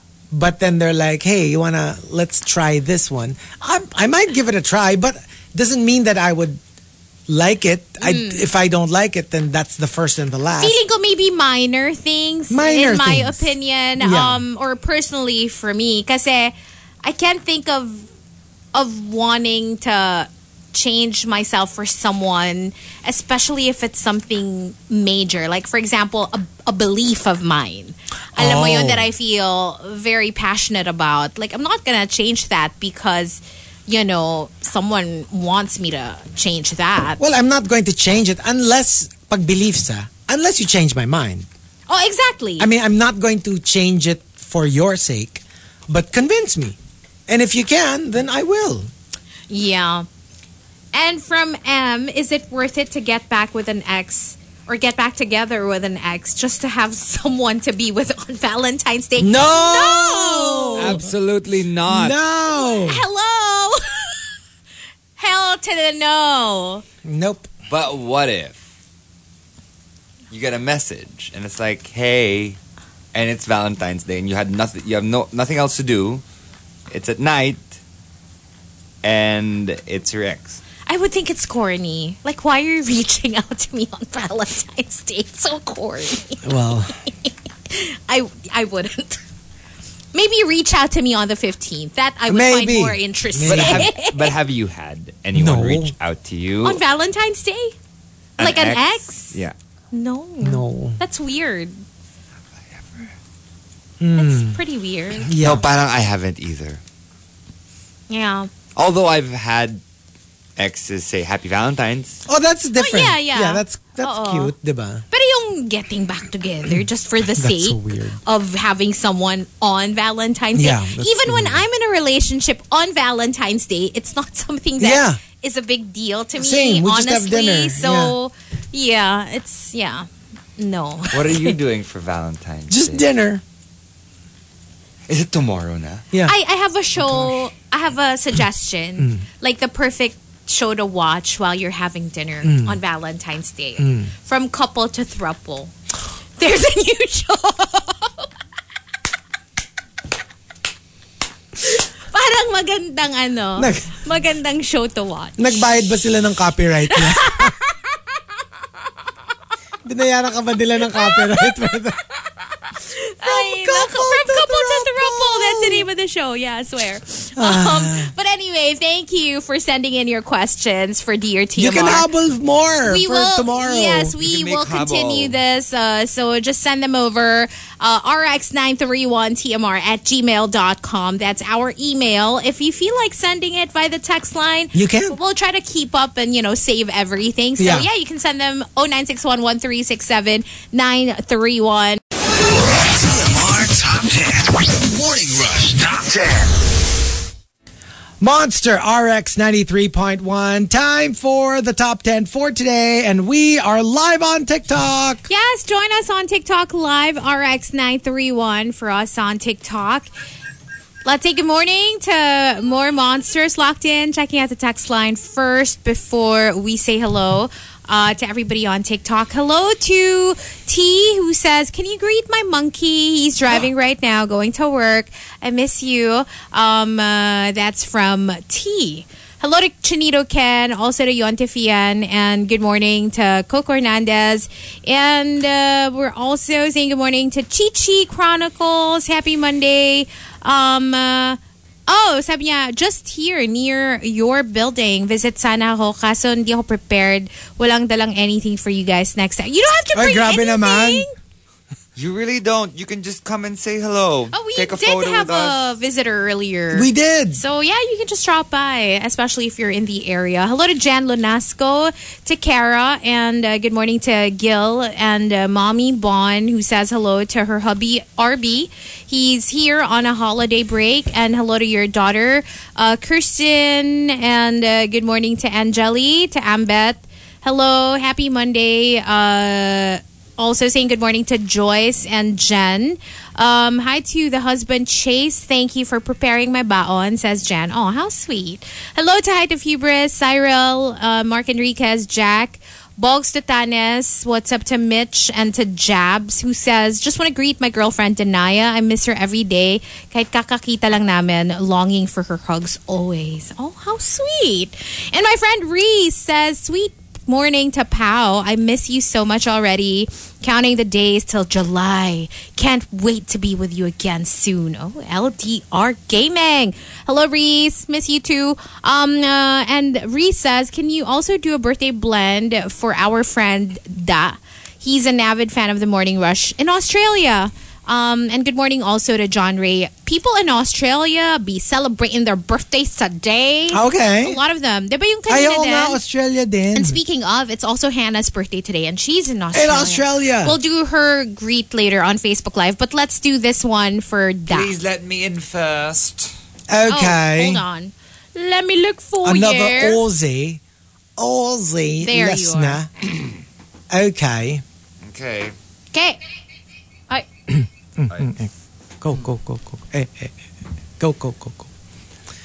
But then they're like, hey, you wanna, let's try this one. I, I might give it a try, but doesn't mean that I would like it. I, if I don't like it, then that's the first and the last. Feeling ko maybe minor things Minor in my things. opinion Yeah. um or personally for me kasi I can't think of of wanting to change myself for someone especially if it's something major like for example a, a belief of mine alam mo yun Oh. that I feel very passionate about like I'm not gonna change that because you know someone wants me to change that Well, I'm not going to change it unless, pag beliefs ah, unless you change my mind. oh exactly I mean, I'm not going to change it for your sake, but convince me. And if you can, then I will. Yeah. And from M, is it worth it to get back with an ex or get back together with an ex just to have someone to be with on Valentine's Day? No! Absolutely not. No! Hello! Hell to the no. Nope. But what if you get a message and it's like, "Hey," and it's Valentine's Day and you had nothing, you have no nothing else to do. It's at night, and it's your ex. I would think it's corny. Like, why are you reaching out to me on Valentine's Day? It's so corny. Well, I, I wouldn't. Maybe reach out to me on the 15th. That I would Maybe. find more interesting. But have, but have you had anyone No. reach out to you on Valentine's Day? like an ex? Yeah. No. no. That's weird. That's pretty weird. No, Hmm. Yeah. parang I haven't either. Yeah. Although I've had exes say Happy Valentine's. Oh, that's different. yeah, yeah. Yeah, that's that's Oo. cute, diba? Pero yung getting back together just for the That's sake so weird. of having someone on Valentine's Yeah, Day. that's Even when weird. I'm in a relationship on Valentine's Day, it's not something that is Yeah. a big deal to me, Same, we just honestly. have dinner, So yeah. it's yeah. No. What are you doing for Valentine's Just Day? dinner. Is it tomorrow na? Yeah. Oh I, I have a show I have a suggestion. Mm. Like the perfect show to watch while you're having dinner Mm. on Valentine's Day. From couple to thruple. There's a new show. Parang magandang ano. Nag- magandang show to watch. Nagbayad ba sila ng copyright niya? Binayaran ka ba nila ng copyright? for that? Ay, nako, from couple to thruple. That's the name of the show. Yeah, I swear. Ah. Um, but anyway, thank you for sending in your questions for Dear TMR. you can hobble more we for will, tomorrow. Yes, You we can make will habol. continue this. Uh, so just send them over. Uh, rx931tmr at gmail.com. That's our email. If you feel like sending it by the text line, You can. We'll try to keep up and, you know, save everything. So yeah, Yeah. you can send them 0961 1367 931. TMR Top 10. Morning Rush Top 10. Monster RX 93.1. Time for the top 10 for today. And we are live on TikTok. Yes, join us on TikTok live, RX931 for us on TikTok. Let's say good morning to more monsters locked in, checking out the text line first before we say hello uh, to everybody on TikTok. Hello to T, who says, Can you greet my monkey? He's driving right now, going to work. I miss you. Um, uh, that's from T. Hello to Chinito Ken, also to Yonte Fian, and good morning to Coco Hernandez. And uh, we're also saying good morning to Chi Chi Chronicles. Happy Monday. Um, uh, oh, sabi niya, just here near your building, visit sana ako kaso hindi ako prepared. Walang dalang anything for you guys next time. You don't have to Ay, bring grabe anything. naman. You really don't. You can just come and say hello. Oh, we Take a did photo have with us. a visitor earlier. We did. So yeah, you can just drop by, especially if you're in the area. Hello to Jan Lunasco, to Kara, and uh, good morning to Gil and uh, Mommy Bon, who says hello to her hubby Arby. He's here on a holiday break, and hello to your daughter uh, Kirsten, and uh, good morning to Angeli, to Ambeth. Hello, happy Monday. Uh, also saying good morning to Joyce and Jen. Um, hi to the husband Chase. Thank you for preparing my baon, says Jen. Oh, how sweet. Hello to Height of Hubris, Cyril, uh, Mark Enriquez, Jack. Bogs to Tanes, what's up to Mitch and to Jabs who says, just want to greet my girlfriend Danaya. I miss her every day. Kahit kakakita lang namin, longing for her hugs always. Oh, how sweet. And my friend Reese says, sweet Morning to Pau. I miss you so much already. Counting the days till July. Can't wait to be with you again soon. Oh, LDR Gaming. Hello, Reese. Miss you too. Um, uh, and Reese says, can you also do a birthday blend for our friend Da? He's an avid fan of the Morning Rush in Australia. Um, and good morning also to John Ray. People in Australia be celebrating their birthdays today. Okay. A lot of them. Diba yung kanina Ayaw din? nga, Australia din. And speaking of, it's also Hannah's birthday today, and she's in Australia. Mm-hmm. In Australia. We'll do her greet later on Facebook Live, but let's do this one for Da. Please let me in first. Oh, okay. hold on. Let me look for Another you. Aussie. Aussie There you listener. okay. Okay. Okay. Go, go, go, go. Eh, eh, eh. Go, go, go, go.